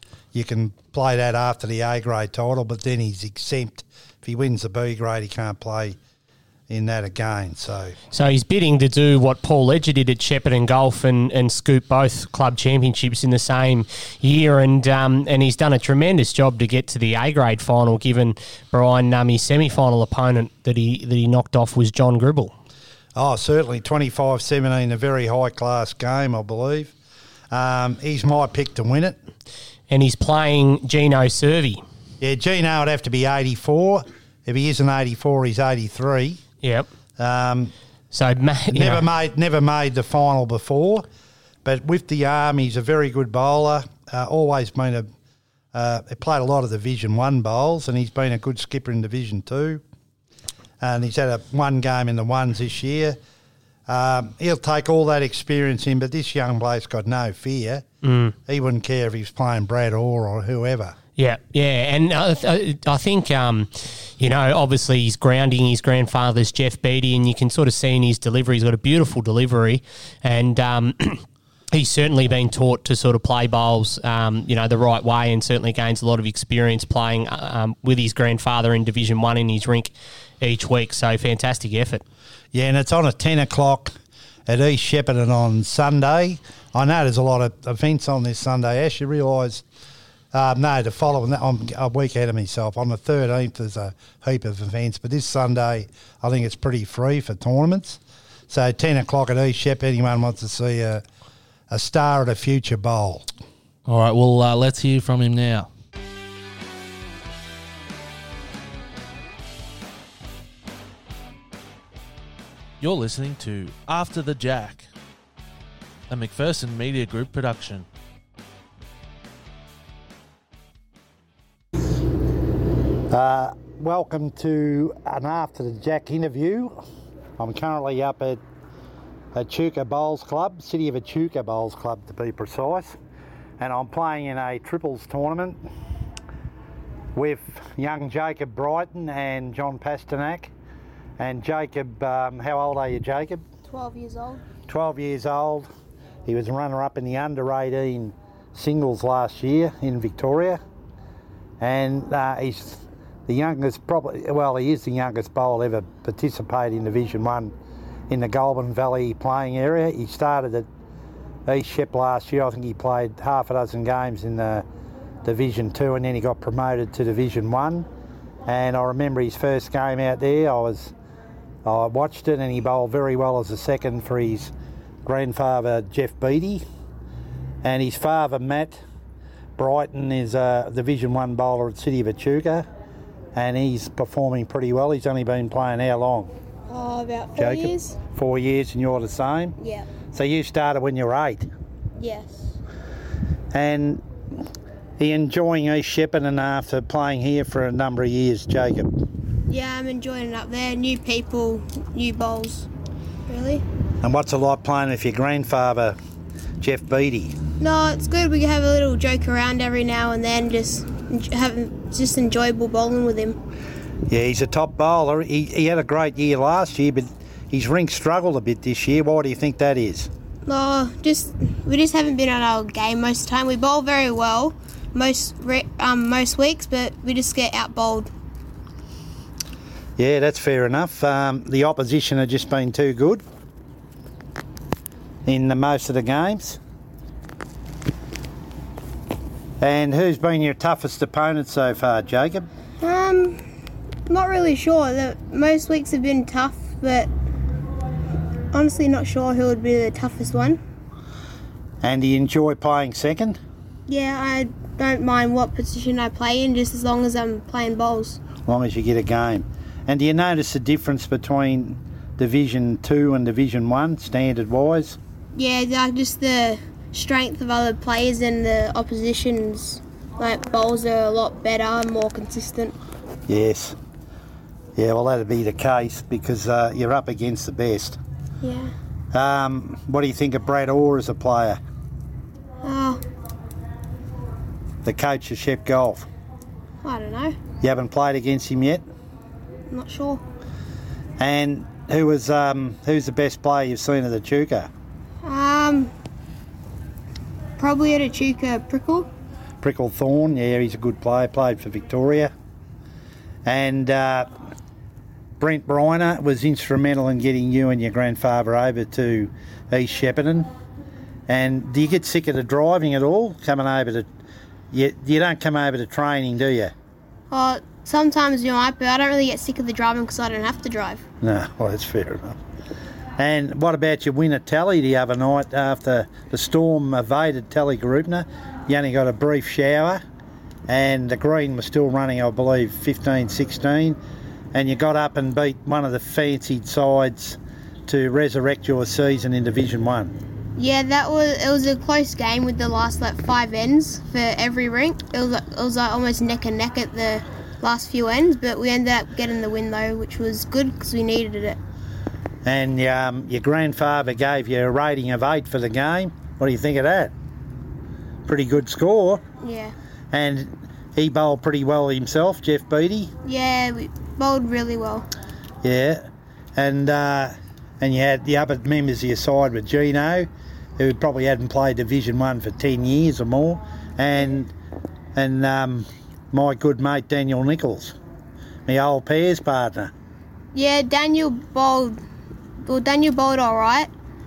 You can play that after the A grade title, but then he's exempt. If he wins the B grade, he can't play in that again. So, so he's bidding to do what Paul Ledger did at Shepparton Golf and, and scoop both club championships in the same year, and um, and he's done a tremendous job to get to the A grade final. Given Brian um, his semi final opponent that he that he knocked off was John Gribble. oh, certainly 25 17, a very high class game, I believe. Um, he's my pick to win it. and he's playing Gino Servi. Yeah, Gino would have to be 84. If he isn't 84, he's 83. Yep. Um, So ma- never know, made never made the final before, but with the arm, he's a very good bowler. Uh, always been a uh, he played a lot of Division One bowls, and he's been a good skipper in Division Two. and he's had a one game in the ones this year. Um, he'll take all that experience in, but this young bloke's got no fear. Mm. He wouldn't care if he's playing Brad Orr or whoever. Yeah, yeah, and I, I think um, you know, obviously he's grounding his grandfather's Jeff Beattie, and you can sort of see in his delivery, he's got a beautiful delivery, and um, he's certainly been taught to sort of play bowls, um, you know, the right way, and certainly gains a lot of experience playing um, with his grandfather in Division One in his rink each week. So fantastic effort. Yeah, and it's on at ten o'clock at East Shepparton on Sunday. I know there's a lot of events on this Sunday. As you realise uh, no, the following, that, I'm a week ahead of myself. On the 13th, there's a heap of events, but this Sunday, I think it's pretty free for tournaments. So 10 o'clock at East Shep, anyone wants to see a, a star at a future bowl. All right, well, uh, let's hear from him now. You're listening to After the Jack, a McPherson Media Group production. Uh, welcome to an After the Jack interview. I'm currently up at Echuca Bowls Club, City of Echuca Bowls Club to be precise, and I'm playing in a triples tournament with young Jacob Brighton and John Pasternak. And Jacob, um, how old are you, Jacob? 12 years old. 12 years old. He was runner up in the under 18 singles last year in Victoria. And uh, he's the youngest, probably, well, he is the youngest bowler ever participate in Division 1 in the Goulburn Valley playing area. He started at East Shep last year. I think he played half a dozen games in the Division 2 and then he got promoted to Division 1. And I remember his first game out there, I was I watched it and he bowled very well as a second for his grandfather Jeff Beattie. And his father Matt Brighton is a Division 1 bowler at City of Echuca and he's performing pretty well. He's only been playing how long? Oh, about four Jacob? years. Four years, and you're the same? Yeah. So you started when you were eight? Yes. And are you enjoying East Shepparton after playing here for a number of years, Jacob? Yeah, I'm enjoying it up there. New people, new bowls, really. And what's it like playing with your grandfather, Jeff Beattie? No, it's good. We have a little joke around every now and then, just having just enjoyable bowling with him. Yeah, he's a top bowler. He, he had a great year last year, but his rink struggled a bit this year. Why do you think that is? Oh, just we just haven't been on our game most of the time. We bowl very well most um, most weeks, but we just get out bowled. Yeah, that's fair enough. Um, the opposition have just been too good in the most of the games. And who's been your toughest opponent so far, Jacob? Um, not really sure. The, most weeks have been tough, but honestly not sure who would be the toughest one. And do you enjoy playing second? Yeah, I don't mind what position I play in, just as long as I'm playing bowls. As long as you get a game. And do you notice the difference between Division Two and Division One, standard wise? Yeah, like just the strength of other players and the opposition's like bowls are a lot better, and more consistent. Yes. Yeah, well, that'd be the case because uh, you're up against the best. Yeah. Um, what do you think of Brad Orr as a player? Oh. The coach of Shep Golf. I don't know. You haven't played against him yet? I'm not sure. And who was um, who's the best player you've seen at the Chuka? Um, Probably at Echuca Prickle. Prickle Thorn, yeah, he's a good player, played for Victoria. And uh, Brent Briner was instrumental in getting you and your grandfather over to East Shepparton. And do you get sick of the driving at all, coming over to... You, you don't come over to training, do you? Oh, sometimes you might, but I don't really get sick of the driving because I don't have to drive. No, well, that's fair enough. And what about your win at Tally the other night after the storm evaded Tallygaroopna? You only got a brief shower and the green was still running, I believe, 15 16. And you got up and beat one of the fancied sides to resurrect your season in Division 1. Yeah, that was it was a close game with the last like five ends for every rink. It was it was like almost neck and neck at the last few ends, but we ended up getting the win though, which was good because we needed it. And um, your grandfather gave you a rating of eight for the game. What do you think of that? Pretty good score. Yeah. And he bowled pretty well himself, Jeff Beattie. Yeah, we bowled really well. Yeah. And uh, and you had the other members of your side with Gino, who probably hadn't played Division One for ten years or more, and and um, my good mate Daniel Nichols, my old pairs partner. Yeah, Daniel bowled. Well, Daniel bowled all right.